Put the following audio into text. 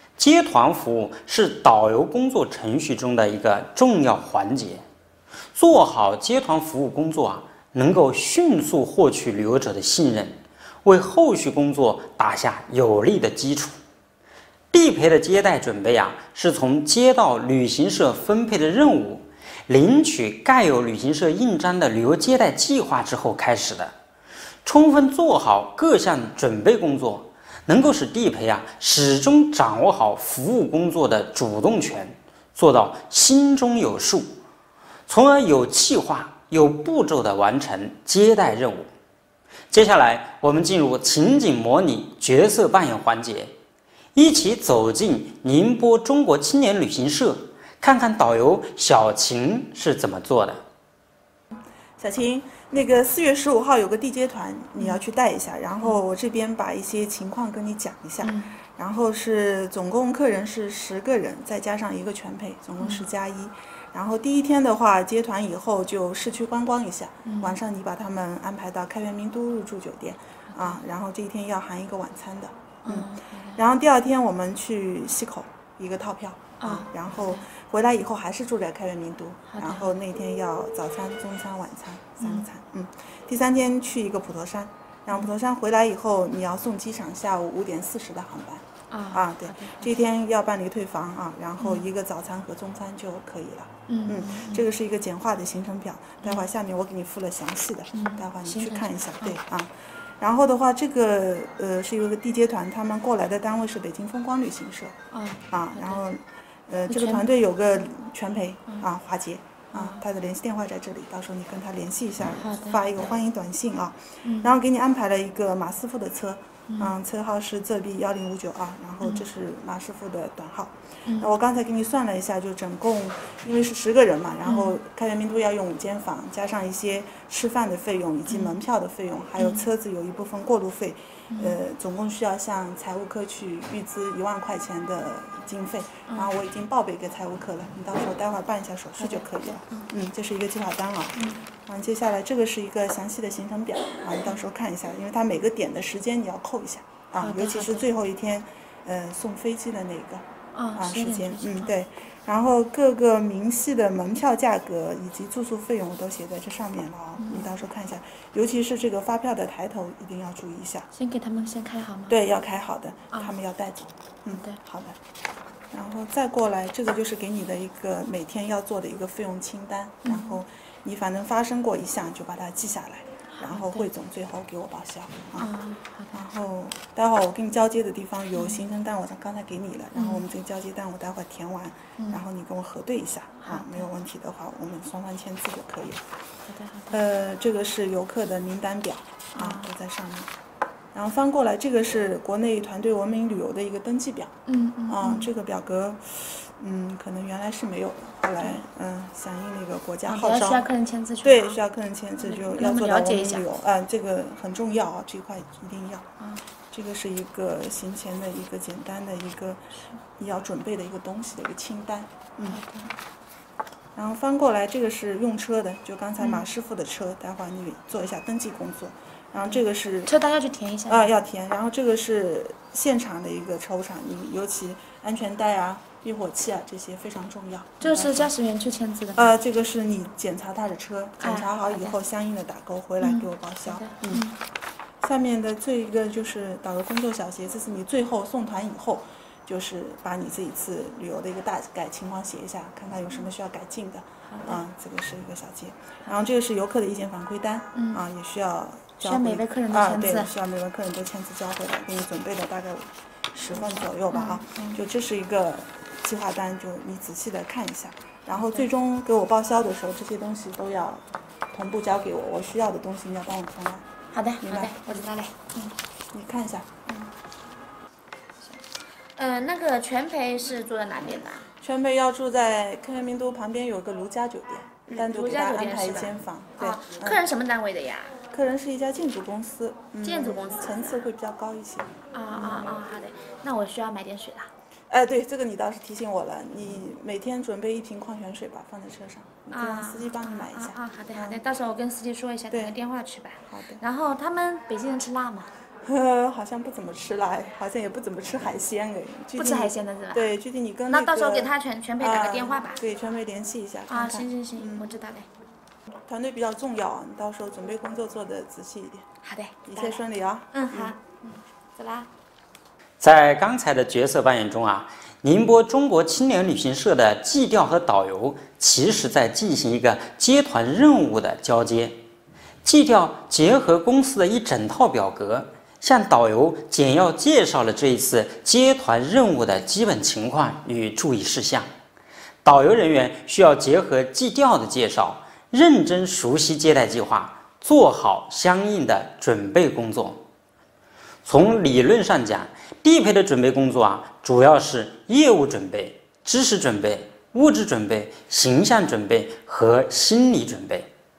接团服务是导游工作程序中的一个重要环节，做好接团服务工作啊，能够迅速获取旅游者的信任，为后续工作打下有力的基础。地陪的接待准备啊，是从接到旅行社分配的任务，领取盖有旅行社印章的旅游接待计划之后开始的。充分做好各项准备工作，能够使地陪啊始终掌握好服务工作的主动权，做到心中有数，从而有计划、有步骤地完成接待任务。接下来，我们进入情景模拟角色扮演环节，一起走进宁波中国青年旅行社，看看导游小秦是怎么做的。小秦，那个四月十五号有个地接团，你要去带一下。然后我这边把一些情况跟你讲一下。然后是总共客人是十个人，再加上一个全陪，总共十加一。然后第一天的话，接团以后就市区观光一下。晚上你把他们安排到开元名都入住酒店，啊，然后这一天要含一个晚餐的。嗯。然后第二天我们去溪口，一个套票。啊。然后。回来以后还是住在开元名都，然后那天要早餐、中餐、晚餐三个第三天去一个普陀山，然后普陀山回来以后你要送机场下午五点四十的航班。啊啊，对，这一天要办理退房啊，然后一个早餐和中餐就可以了。嗯嗯，这个是一个简化的行程表，待会儿下面我给你附了详细的，待会儿你去看一下。对啊，然后的话，这个呃是一个地接团，他们过来的单位是北京风光旅行社。啊啊，然后。呃，这个团队有个全陪啊，华杰啊，他的联系电话在这里，到时候你跟他联系一下，发一个欢迎短信啊，然后给你安排了一个马师傅的车，嗯，车号是浙 B 幺零五九二，然后这是马师傅的短号。那我刚才给你算了一下，就总共因为是十个人嘛，然后开元名都要用五间房，加上一些吃饭的费用以及门票的费用，还有车子有一部分过路费，呃，总共需要向财务科去预支一万块钱的经费，然后我已经报备给财务科了，你到时候待会儿办一下手续就可以了。嗯，这是一个计划单啊。嗯。然后接下来这个是一个详细的行程表啊，你到时候看一下，因为它每个点的时间你要扣一下啊，尤其是最后一天，呃，送飞机的那个。啊，时间，嗯，对，然后各个明细的门票价格以及住宿费用我都写在这上面了啊，你到时候看一下，尤其是这个发票的抬头一定要注意一下。先给他们先开好吗？对，要开好的，他们要带走。嗯，对，好的。然后再过来，这个就是给你的一个每天要做的一个费用清单，然后你反正发生过一项就把它记下来。然后汇总最后给我报销啊，然后待会儿我给你交接的地方有行程单，我刚才给你了，然后我们这个交接单我待会儿填完，然后你跟我核对一下啊，没有问题的话我们双方签字就可以了。好的好的。呃，这个是游客的名单表啊，都在上面。然后翻过来，这个是国内团队文明旅游的一个登记表。嗯嗯。啊，这个表格。嗯，可能原来是没有的，后来嗯响应那个国家号召，需要客人签字去对，需要客人签字就要做到文明旅游，嗯，这个很重要啊，这一块一定要。嗯，这个是一个行前的一个简单的一个你要准备的一个东西的一个清单。嗯。然后翻过来，这个是用车的，就刚才马师傅的车，待会儿你做一下登记工作。然后这个是车单要去填一下啊，要填。然后这个是现场的一个抽查，你尤其安全带啊。灭火器啊，这些非常重要。这是驾驶员去签字的。呃，这个是你检查他的车，检查好以后相应的打勾回来给我报销。嗯。下面的这一个就是导游工作小结，这是你最后送团以后，就是把你这一次旅游的一个大概情况写一下，看看有什么需要改进的。啊，这个是一个小结。然后这个是游客的意见反馈单，啊，也需要需要每位客人的签字。啊，对，需要每位客人都签字交回来，给你准备的大概十份左右吧。啊，就这是一个。计划单就你仔细的看一下，然后最终给我报销的时候，这些东西都要同步交给我。我需要的东西你要帮我送来。好的，明白，我知道了。嗯，你看一下。嗯。嗯，那个全培是住在哪边的？全培要住在开元名都旁边有个卢家酒店，单独给他安排一间房。对。客人什么单位的呀？客人是一家建筑公司。建筑公司。层次会比较高一些。啊啊啊！好的，那我需要买点水了。哎，对，这个你倒是提醒我了。你每天准备一瓶矿泉水吧，放在车上，让司机帮你买一下。啊，好的好的，到时候我跟司机说一下，打个电话去吧。好的。然后他们北京人吃辣吗？呵，好像不怎么吃辣，好像也不怎么吃海鲜哎。不吃海鲜的是吧？对，具体你跟那到时候给他全全培打个电话吧。对，全培联系一下。啊，行行行，我知道嘞。团队比较重要，你到时候准备工作做的仔细一点。好的，一切顺利啊。嗯，好。嗯，走啦。在刚才的角色扮演中啊，宁波中国青年旅行社的计调和导游，其实在进行一个接团任务的交接。计调结合公司的一整套表格，向导游简要介绍了这一次接团任务的基本情况与注意事项。导游人员需要结合计调的介绍。认真熟悉接待计划，做好相应的准备工作。从理论上讲，地陪的准备工作啊，主要是业务准备、知识准备、物质准备、形象准备和心理准备。